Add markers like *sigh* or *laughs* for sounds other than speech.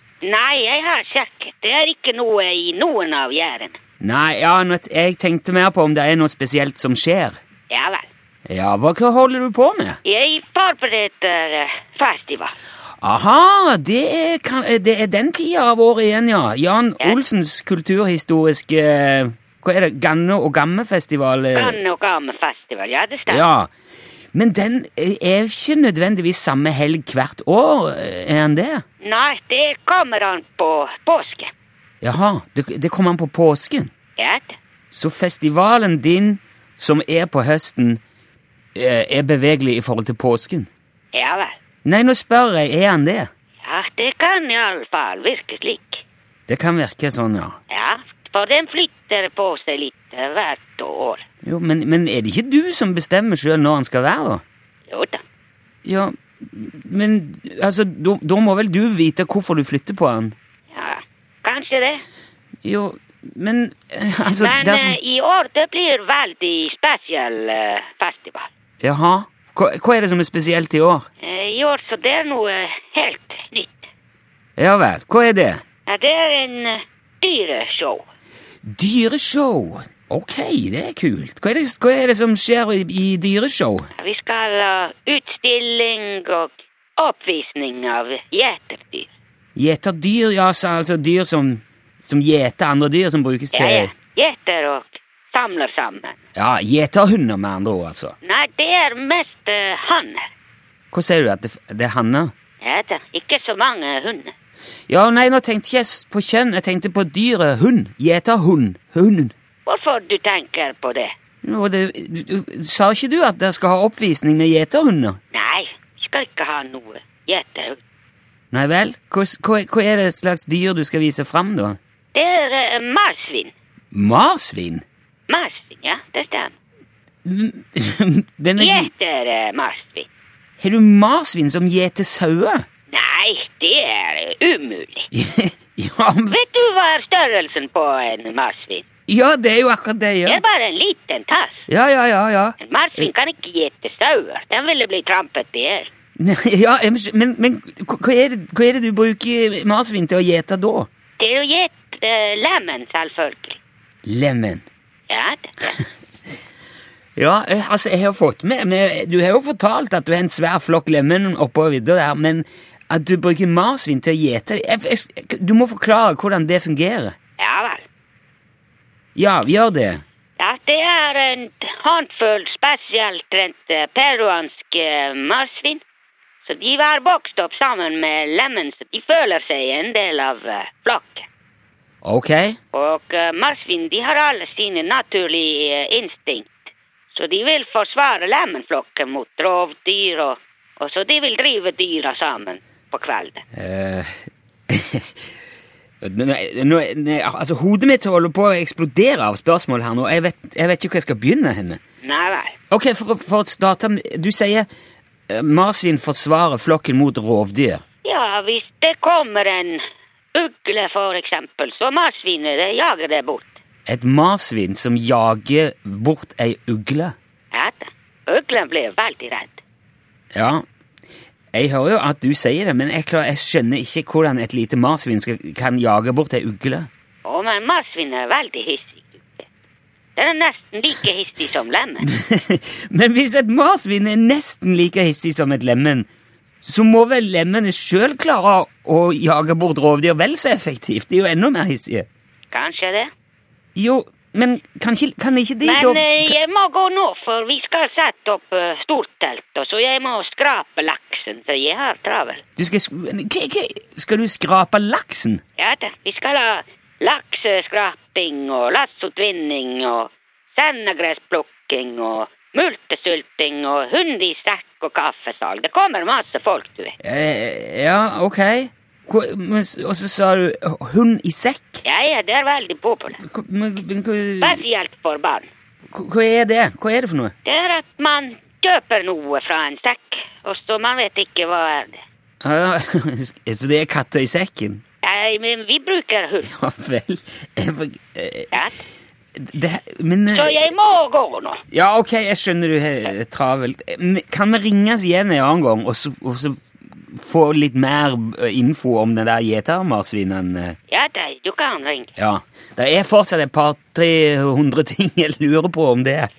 Nei, jeg har sjekket. Det er ikke noe i noen av gjerdene. Nei, Jan, vet- jeg tenkte mer på om det er noe spesielt som skjer. Ja vel. Ja, hva hva holder du på med? Jeg forbereder eh, festival. Aha, det er, kan, eh, det er den tida av året igjen, ja. Jan Olsens kulturhistoriske eh, Hva er det? Ganne- og gammefestival? eh, Brann og gammefestival, ja det stemmer. Ja. Men den eh, er ikke nødvendigvis samme helg hvert år, eh, er den det? Nei, det kommer an på påske. Jaha, det, det kommer an på påsken. Ja da. Så festivalen din, som er på høsten, eh, er bevegelig i forhold til påsken? Ja vel. Nei, nå spør jeg, er han det? Ja, det kan iallfall virke slik. Det kan virke sånn, ja. Ja, for den flytter på seg litt eh, hvert år. Jo, men, men er det ikke du som bestemmer sjøl når han skal være, da? Jo da. Ja, men altså, da da må vel du vite hvorfor du flytter på han? Ja, kanskje det. Jo, men eh, altså Men dersom- eh, i år det blir veldig spesiell eh, festival. Jaha. Hva, hva er det som er spesielt i år? Eh, I år så det er noe helt nytt. Ja vel, hva er det? Ja, det er en eh, dyreshow. Dyreshow. Ok, det er kult. Hva er det, hva er det som skjer i, i dyreshow? Vi skal ha utstilling og oppvisning av gjeterdyr. Gjeter dyr, ja, så altså dyr som, som gjeter andre dyr som brukes Ja, til ja. Gjeter og samler sammen. Ja, gjeterhunder, med andre ord, altså. Nei, det er mest eh, hanner. Hva sier du, at det, det er hanner? Ja da, ikke så mange hunder. Ja, nei, nå tenkte jeg s- på kjønn, jeg tenkte på dyret hund. Gjeterhund. Hund. Hvorfor du tenker på det? Jo, det, du, du, sa ikke du at dere skal ha oppvisning med gjeterhunder? Nei, skal ikke ha noe gjeterhund. Nei vel? Hva, s- hva, hva er det slags dyr du skal vise fram, da? Det er eh, marsvin. Marsvin? Marsvin, ja, det stemmer. Mm. *laughs* eh, Den er, Gjetermarsvin. Har du marsvin som gjeter sauer? Nei, det er eh, umulig. *laughs* ja, men- Vet du hva er størrelsen på en marsvin? ja, det er jo akkurat det, Det ja. er bare en liten tass. Ja, ja, ja, ja. *laughs* En marsvin kan ikke gjete sauer. Den ville bli trampet i hjel. ja men, men hva, er det, hva er det du bruker marsvin til å gjete da? Det er jo gjett eh, lemen, selvfølgelig. Lemen. Ja, det, det. Ja, eh, altså, jeg har fått med, med Du har jo fortalt at du har en svær flokk lemen oppå vidda der, men at du bruker marsvin til å gjete jeg- jeg- Du må forklare hvordan det fungerer. ja vel. Ja, gjør det. Ja, det er en håndfull spesielt trent eh, peruansk eh, marsvin. Så de var vokst opp sammen med lemen, så de føler seg en del av eh, flokken. Ok. Og eh, marsvin, de har alle sine naturlige eh, instinkt. Så de vil forsvare lemenflokken mot rovdyr, og, og så de vil drive dyra sammen på kvelden. Eh, Nå, nå, nå, altså, hodet mitt holder på å eksplodere av spørsmål her nå. Jeg vet, jeg vet ikke hvor jeg skal begynne. henne. Nei vel. Ok, for, å- for å starte med- Du sier eh, marsvin forsvarer flokken mot rovdyr. Ja, hvis det kommer en ugle, for eksempel, så marsvinet det jager det bort. Et marsvin som jager bort ei ugle. Ja da. Uglen blir veldig redd. Ja, jeg hører jo at du sier det, men jeg, klarer, jeg skjønner ikke hvordan et lite marsvin skal, kan jage bort ei ugle. Å, men marsvin er veldig hissig. Den er nesten like hissig som lemmen. *laughs* Men hvis et marsvin er nesten like hissig som et lemen, så må vel lemmene sjøl klare å jage bort rovdyr vel så effektivt? De er jo enda mer hissige. Kanskje det. Jo, men kan ikke, kan ikke de Men da eh, jeg må gå nå, for vi skal sette opp eh, stortelt, og så jeg må skrape laksen, for jeg har travel. Du skal, sk- Hva- hva- skal du skrape laksen? Ja da, vi skal ha lakseskraping og lassotvinning og sendegressplukking og multesulting og hund i sekk og kaffesal. Det kommer masse folk, du vet. Eh, ja, ok. Hva- men s- Og så sa du hund i sekk? Ja, ja, det er veldig populært. Hva- men- men Hva Spesielt for barn. hva- hva er det? Hva er det for noe? Det er at man kjøper noe fra en sekk, og så man vet ikke hva er det. *laughs* Ah, så det er katter i sekken? *laughs* Nei, men vi bruker hund. Ja vel. Jeg får- eh, Ja. Det, men eh, Så jeg må gå nå. Ja, ok, jeg skjønner du har travelt. Men Kan vi ringes igjen en annen gang, og så, og så få litt mer eh, info om den der gjetermarsvinen? eh? Ja, da, du kan ringe. Ja. Det er fortsatt et par-tre hundre ting jeg lurer på om det.